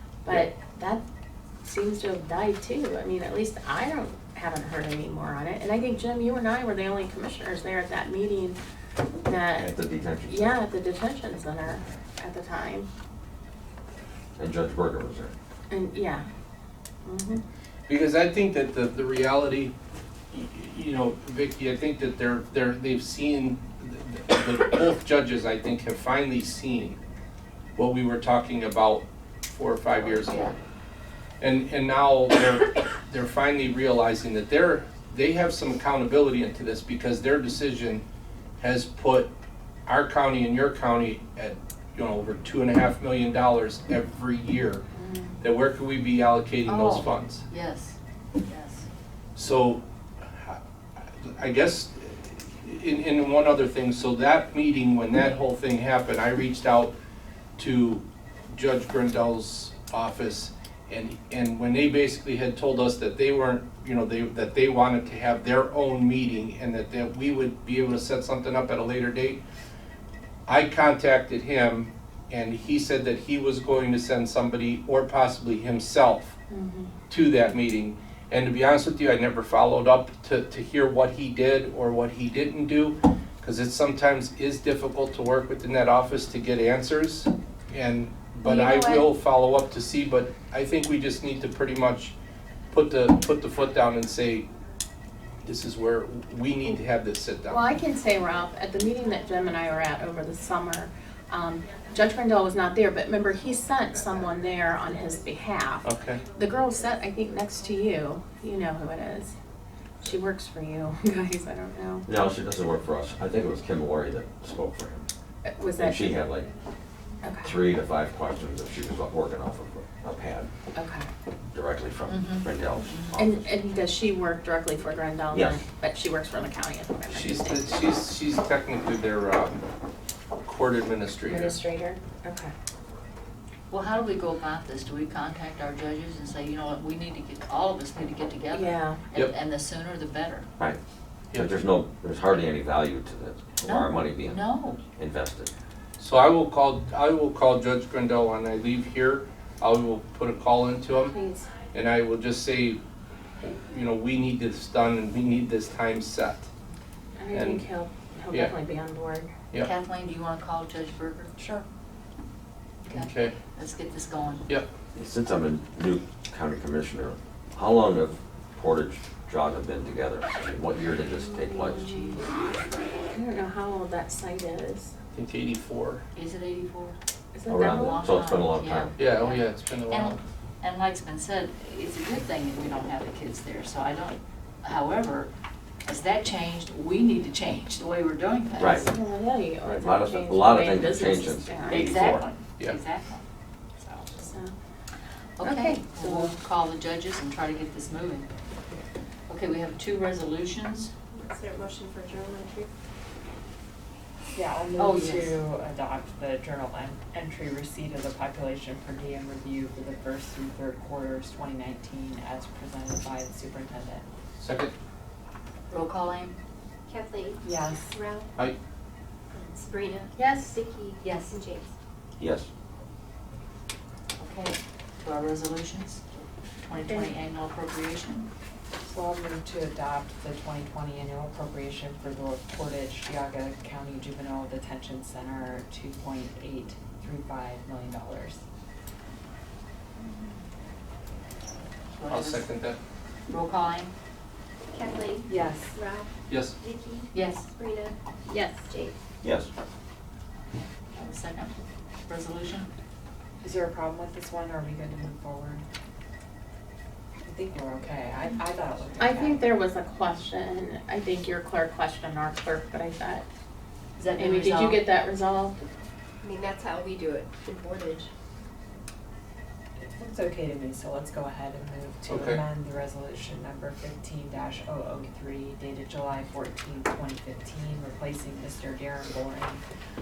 But that seems to have died too. I mean, at least I don't, haven't heard any more on it. And I think Jim, you and I were the only commissioners there at that meeting at that, the detention. center. yeah, at the detention center at the time. And Judge Berger was there. And, yeah. Mhm. Because I think that the, the reality, y- you know, Vicky, I think that they're, they're, they've seen, the, the- both judges, I think, have finally seen what we were talking about four or five years ago. And, and now they're, they're finally realizing that they're, they have some accountability into this because their decision has put our county and your county at, you know, over two and a half million dollars every year. That where could we be allocating Oh. those funds? Yes, yes. So, I- I guess, in, in one other thing, so that meeting, when that whole thing happened, I reached out to Judge Grendel's office, and, and when they basically had told us that they weren't, you know, they, that they wanted to have their own meeting, and that, that we would be able to set something up at a later date, I contacted him, and he said that he was going to send somebody, or possibly himself, Mm-hmm. to that meeting. And to be honest with you, I never followed up to, to hear what he did or what he didn't do, because it sometimes is difficult to work within that office to get answers. And, but You know I what? will follow up to see, but I think we just need to pretty much put the, put the foot down and say, this is where we need to have this sit down. Well, I can say, Ralph, at the meeting that Jim and I were at over the summer, um, Judge Rendell was not there, but remember, he sent someone there on his behalf. Okay, The girl sat, I think, next to you. You know who it is. She works for you, guys, I don't know. No, she doesn't work for us. I think it was Kim Laurie that spoke for him. Uh, Was that? And she had like Okay, three to five questions that she was working off of a pad okay. directly from Rendell's Mm-hmm. And, office. and does she work directly for Rendell? Yes. But she works for the county at the moment. she's, she's, she's technically their, um, court administrator. Administrator, okay. Well, how do we go about this? Do we contact our judges and say, you know what, we need to get, all of us need to get together? Yeah. And- Yep. And the sooner the better. Right. Yep. But there's no, there's hardly any value to this, to our No, money being No, invested. So I will call, I will call Judge Grindel when I leave here. I will put a call into him Please. and I will just say, you know, we need this done and we need this time set. And I think he'll, he'll Yeah. definitely be on board. Yep. Kathleen, do you wanna call Judge Berger? Sure. Okay, Okay, let's get this going. Since I'm a new county commissioner, how long have Portage Jogga been together? I mean, What year did this take place? I don't know how old that site is. I think eighty-four. Is it eighty-four? Is it that Around, old? that. so it's been a long Yeah. time. Yeah, oh yeah, it's been a while. And, and like's been said, it's a good thing that we don't have the kids there, so I don't, however, as that changed, we need to change the way we're doing things. Right. Well, Oh, yeah, you Right, always lot have of- to a lot of change things have the name changed business. since Yeah. eight. Exactly, Yeah. exactly. So, So, Okay, Okay. so we'll call the judges and try to get this moving. Okay, we have two resolutions. Is there a motion for adjournment too? Yeah, I'll Oh, move yes. to adopt the journal en- entry receipt of the population per diem review for the first through third quarters twenty nineteen as presented by the superintendent. Second, Roll call aim? Kathleen? Yes. Ralph? Aye. And Sabrina? Yes. Vicky? Yes. And James? Yes. Okay, to our resolutions. Twenty twenty annual appropriation. So I'll move to adopt the twenty twenty annual appropriation for the Portage Yaga County Juvenile Detention Center, two point eight three five million dollars. I'll second that. Roll call aim? Kathleen? Yes. Ralph? Yes, Vicky? Yes. Sabrina? Yes. James? Yes. Have a second resolution? Is there a problem with this one, or are we good to move forward? I think we're okay, I, I thought it looked okay. I think there was a question, I think your clerk questioned our clerk, but I thought, Is that been Amy, did you resolved? get that resolved? I mean, that's how we do it in Portage. It's okay to me, so let's go ahead and move Okay. to amend the resolution number fifteen 3 dated July 14, twenty fifteen, replacing Mr. Darren Boring